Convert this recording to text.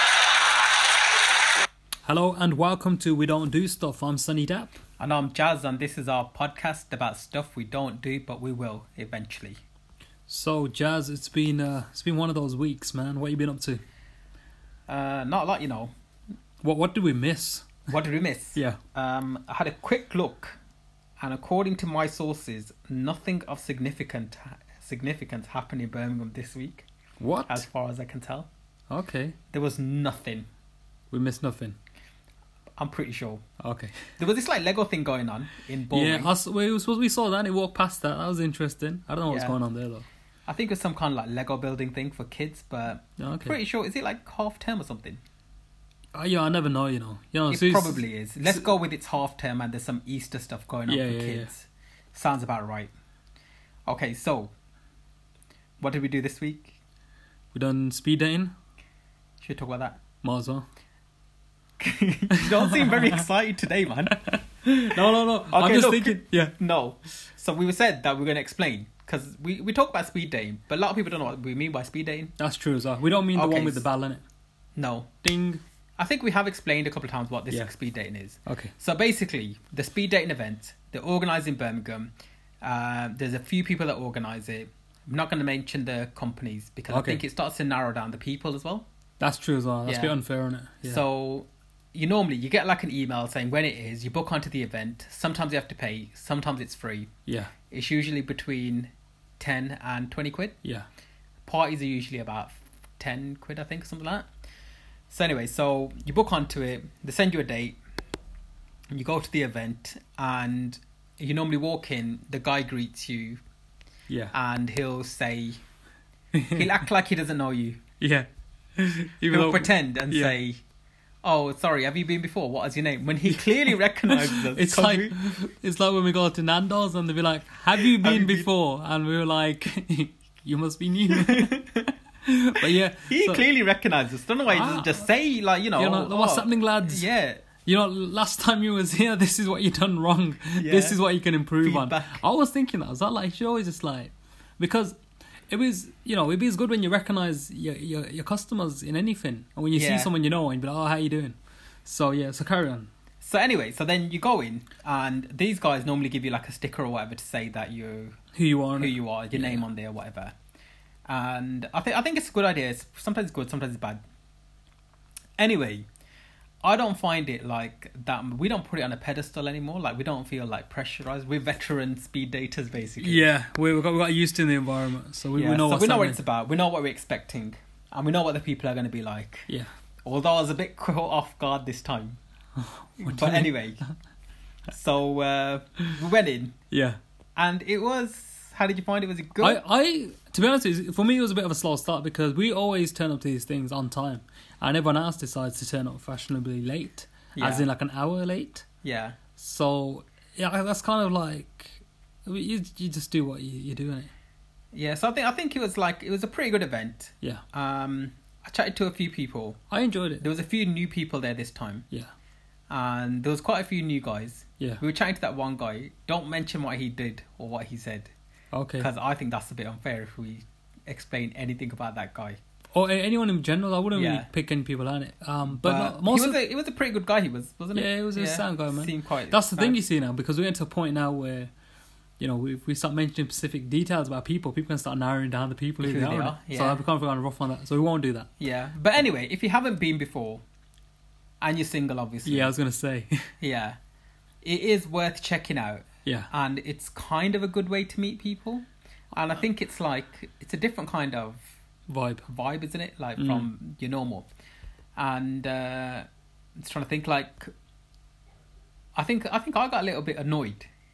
Hello and welcome to We Don't Do Stuff. I'm Sunny Dapp. And I'm Jazz, and this is our podcast about stuff we don't do, but we will eventually. So Jazz, it's been uh, it's been one of those weeks, man. What you been up to? Uh, not a lot, you know. What what did we miss? What did we miss? Yeah. Um, I had a quick look, and according to my sources, nothing of significant significance happened in Birmingham this week, What? as far as I can tell. Okay. There was nothing. We missed nothing. I'm pretty sure Okay. there was this like Lego thing going on in Bournemouth. Yeah, us, we was we saw that and it walked past that. That was interesting. I don't know what's Yeah. going on there though. I think it was some kind of like Lego building thing for kids, but Yeah, Oh, Okay. pretty sure is it like half term or something? Uh, yeah, I never know, you know. You know, It so it's- probably is. Let's go with it's half term and there's some Easter stuff going on Yeah, for yeah, yeah. kids. Sounds about right. Okay, so what did we do this week? we done speed dating. Should we talk about that? Might as well. you don't seem very excited today, man. No, no, no. I'm Okay, just look. thinking. Yeah. No. So we were said that we are going to explain because we, we talk about speed dating, but a lot of people don't know what we mean by speed dating. That's true as well. We don't mean the Okay, one with the s- bell in it. No. Ding. I think we have explained a couple of times what this Yeah. speed dating is. Okay. So basically, the speed dating event they're organised in Birmingham. Uh, there's a few people that organise it. I'm not going to mention the companies because Okay. I think it starts to narrow down the people as well. That's true as well. That's a bit Yeah. unfair on it. Yeah. So you normally you get like an email saying when it is. You book onto the event. Sometimes you have to pay. Sometimes it's free. yeah. It's usually between ten and twenty quid. Yeah. Parties are usually about ten quid, I think, something like that. So anyway, so you book onto it. They send you a date. You go to the event, and you normally walk in. The guy greets you, Yeah. and he'll say, he'll act like he doesn't know you. Yeah. Even He'll though pretend and yeah. say, "Oh, sorry, have you been before? What is your name?" When he clearly recognizes us. it's 'cause like we- it's like when we go to Nando's and they'll be like, "Have you been you been- before?" And we were like, "You must be new." but yeah, he so, clearly recognizes us. Don't know why he doesn't Ah. just say like you know. you know, what's "Oh, happening, lads? Yeah. You know, last time you was here, this is what you done wrong. Yeah. This is what you can improve Feedback. on. I was thinking that. I was that like, she always just like, because it was, you know, it'd be as good when you recognize your your, your customers in anything, or when you Yeah. see someone you know and be like, "Oh, how you doing?" So yeah, so carry on. So anyway, so then you go in, and these guys normally give you like a sticker or whatever to say that you Who you are? and- who you are, your Yeah. name on there, whatever. And I think I think it's a good idea. It's sometimes it's good, sometimes it's bad. Anyway, I don't find it like that. We don't put it on a pedestal anymore. Like we don't feel like pressurized. We're veteran speed daters, basically. Yeah, we we got, we got used to the environment, so we, Yeah, we know so what's we know what happening. it's about. We know what we're expecting, and we know what the people are going to be like. Yeah, Although I was a bit caught off guard this time. What do but you mean? anyway, so uh, we went in, yeah. and it was. How did you find it? Was it good? I, I, to be honest, with you, for me it was a bit of a slow start because we always turn up to these things on time, and everyone else decides to turn up fashionably late, as Yeah. in like an hour late. yeah. So yeah, that's kind of like you you just do what you, you're doing. It. Yeah, so I think I think it was like it was a pretty good event. Yeah, Um, I chatted to a few people. I enjoyed it. There was a few new people there this time, Yeah, and there was quite a few new guys. yeah. We were chatting to that one guy. Don't mention what he did or what he said, Okay. because I think that's a bit unfair if we explain anything about that guy. Or a- anyone in general, I wouldn't Yeah. really pick any people on it. Um, but, no, he most was of a, he was a pretty good guy. He was, wasn't he? Yeah, he was a sound guy, man. Seemed quite. That's the thing sound. you see now because we're getting to a point now where, you know, if we start mentioning specific details about people, people can start narrowing down the people who, they are. yeah. So I've kind of gone rough on that. So we won't do that. Yeah, but anyway, if you haven't been before, and you're single, obviously, Yeah, I was gonna say. yeah, it is worth checking out. yeah, and it's kind of a good way to meet people. And I think it's like it's a different kind of vibe. vibe, isn't it? Like Mm. from your normal. And uh, I'm just trying to think. Like, I think I think I got a little bit annoyed,